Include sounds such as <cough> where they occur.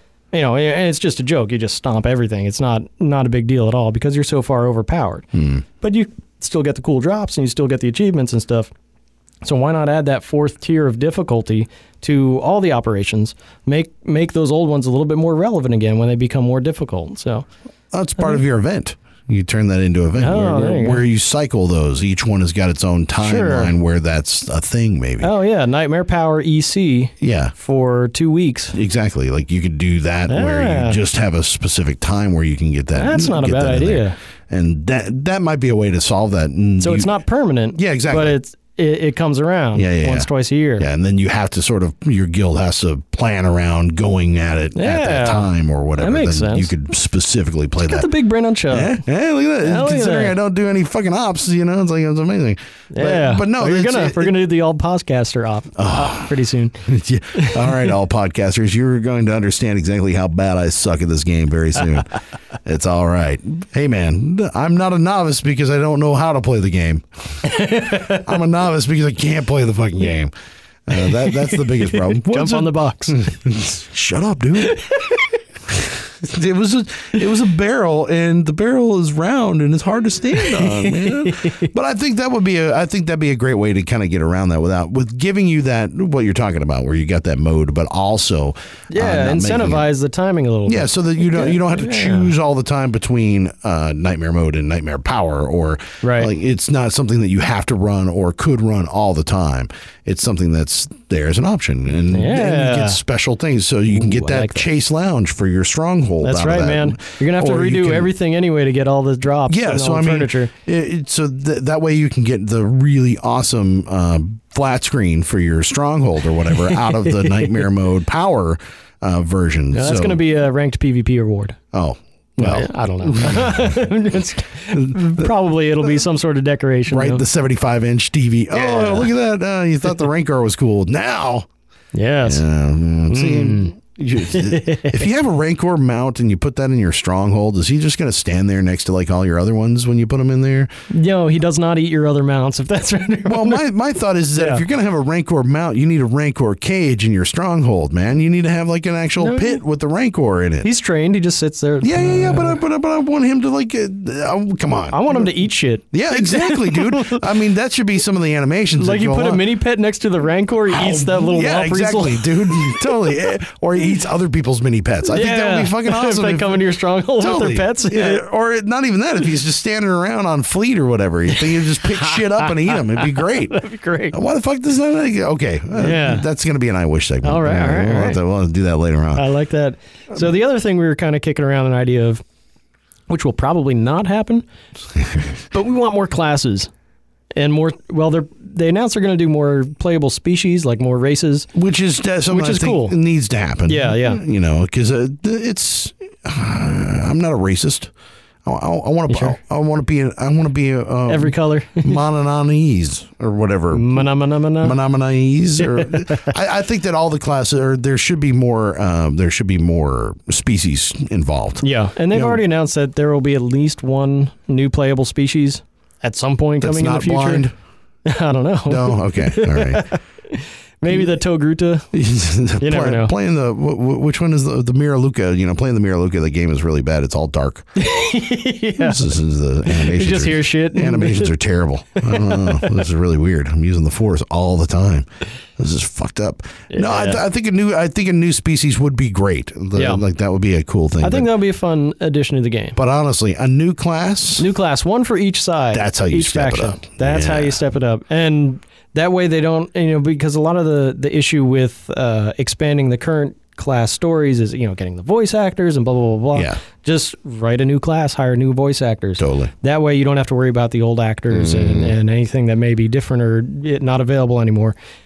you know and it's just a joke you just stomp everything it's not not a big deal at all because you're so far overpowered but you still get the cool drops and you still get the achievements and stuff so why not add that fourth tier of difficulty to all the operations? Make make those old ones a little bit more relevant again when they become more difficult. So That's part of your event. You turn that into an event Oh, where, there you go. where you cycle those. Each one has got its own timeline where that's a thing, maybe. oh yeah, nightmare power EC Yeah. for two weeks. Exactly. Like you could do that where you Yeah. just have a specific time where you can get that. That's not a get bad that in there. idea. And that that might be a way to solve that. And So you- it's not permanent. Yeah, exactly. But it's it, it comes around Yeah, yeah, once yeah. twice a year. Yeah, and then you have to sort of your guild has to plan around going at it at Yeah. that time or whatever. makes then You sense. could specifically play that. Got <laughs> the big brain on Chubb. Yeah, yeah, look at that. Hell yeah. Considering I don't do any fucking ops, you know, it's like it's amazing. But- Yeah. but, no, we're it's- gonna it- we're gonna do the old podcaster op, op pretty soon. <laughs> yeah. All right, all podcasters, you're going to understand exactly how bad I suck at this game very soon. it's all right. Hey, man, I'm not a novice because I don't know how to play the game. I'm a novice because I can't play the fucking game. Uh, that that's the biggest problem. Once Jump <laughs> on it- the box. <laughs> Shut up, dude. <laughs> it was a it was a barrel, and the barrel is round and it's hard to stand <laughs> on, man. but I think that would be a I think that'd be a great way to kind of get around that without with giving you that what you're talking about, where you got that mode, but also uh, <laughs> yeah, not making it- incentivize the timing a little. yeah, so that you don't you don't have to choose all the time between uh, nightmare mode and nightmare power, or Right. Like it's not something that you have to run or could run all the time. It's something that's there as an option, and, and Yeah. you get special things. So you can Ooh, get I that like that. chase lounge for your stronghold. That's out of right, that. man. You're gonna have to Or you redo can- everything anyway to get all the drops. Yeah, and so all I the mean, furniture. it- it- so th- that way you can get the really awesome uh, flat screen for your stronghold or whatever out of <laughs> the nightmare mode power uh, version. Now, that's So- going to be a ranked PvP reward. oh well. I don't <laughs> know. It's- probably it'll be some sort of decoration. right though. the 75 inch tv Yeah. oh look at that uh, you thought <laughs> the rancor was cool now yes. um, see, you- <laughs> if you have a rancor mount and you put that in your stronghold is he just going to stand there next to like all your other ones when you put them in there No, he does not eat your other mounts. If that's right. well my, my thought is that Yeah. if you're going to have a rancor mount you need a rancor cage in your stronghold man you need to have like an actual No, pit with the rancor in it <laughs> He's trained. He just sits there. yeah yeah yeah but I, but, I, but I want him to like uh, uh, come on I want him to eat shit. yeah exactly <laughs> dude i mean that should be some of the animations Like that you go put a on. mini pet next to the rancor, he eats that little yeah, whelp exactly, dude. <laughs> totally. Eh, Or he eats other people's mini pets. I think that would be fucking awesome. <laughs> if they if- come into your stronghold totally. with their pets. Yeah, Or it- not even that. If he's just standing around on Fleet or whatever, you think you just pick shit up and eat them. <laughs> It'd be great. That'd be <laughs> great. Why the fuck does that? Okay, uh, Yeah. that's gonna be an I wish segment. All right, all right, Uh, we'll, all Have to, we'll have to do that later on. I like that. So the other thing we were kind of kicking around an idea of, which will probably <laughs> not happen, but we want more classes and more. Well, they're they announced they're going to do more playable species, like more races. which is de- something Which I is think cool. Needs to happen. Yeah, yeah. You know, because uh, th- it's <sighs> I'm not a racist. I, want to. sure? I, want to be. an- I want to be a, a Every color. <laughs> Mononese or whatever. Mana, mana, mana. Monomonese, <laughs> or I, I think that all the classes, or there should be more, um, there should be more species involved. Yeah, and they've Yeah. already announced that there will be at least one new playable species at some point That's coming in the not future. blind. <laughs> I don't know. No, okay, all right. Maybe the Togruta. you never know. Playing the wh- wh- which one is the the Miraluka? You know, playing the Miraluka. The game is really bad. It's all dark. <laughs> yeah, This is this is the you animations. just are, hear shit. the animations are <laughs> terrible. I don't know. This is really weird. I'm using the force all the time. This is fucked up. No, I, th- Yeah. I think a new I think a new species would be great. The- Yeah. like that would be a cool thing. I But- think that'll be a fun addition to the game. But honestly, a new class. New class, one for each side. That's how you each step it faction. up. That's how Yeah. you step it up, and that way they don't, you know, because a lot of the the issue with uh, expanding the current class stories is you know getting the voice actors and blah blah blah blah. Yeah. Just write a new class, hire new voice actors. Totally. Mm-hmm. That way you don't have to worry about the old actors and, and anything that may be different or it not available anymore.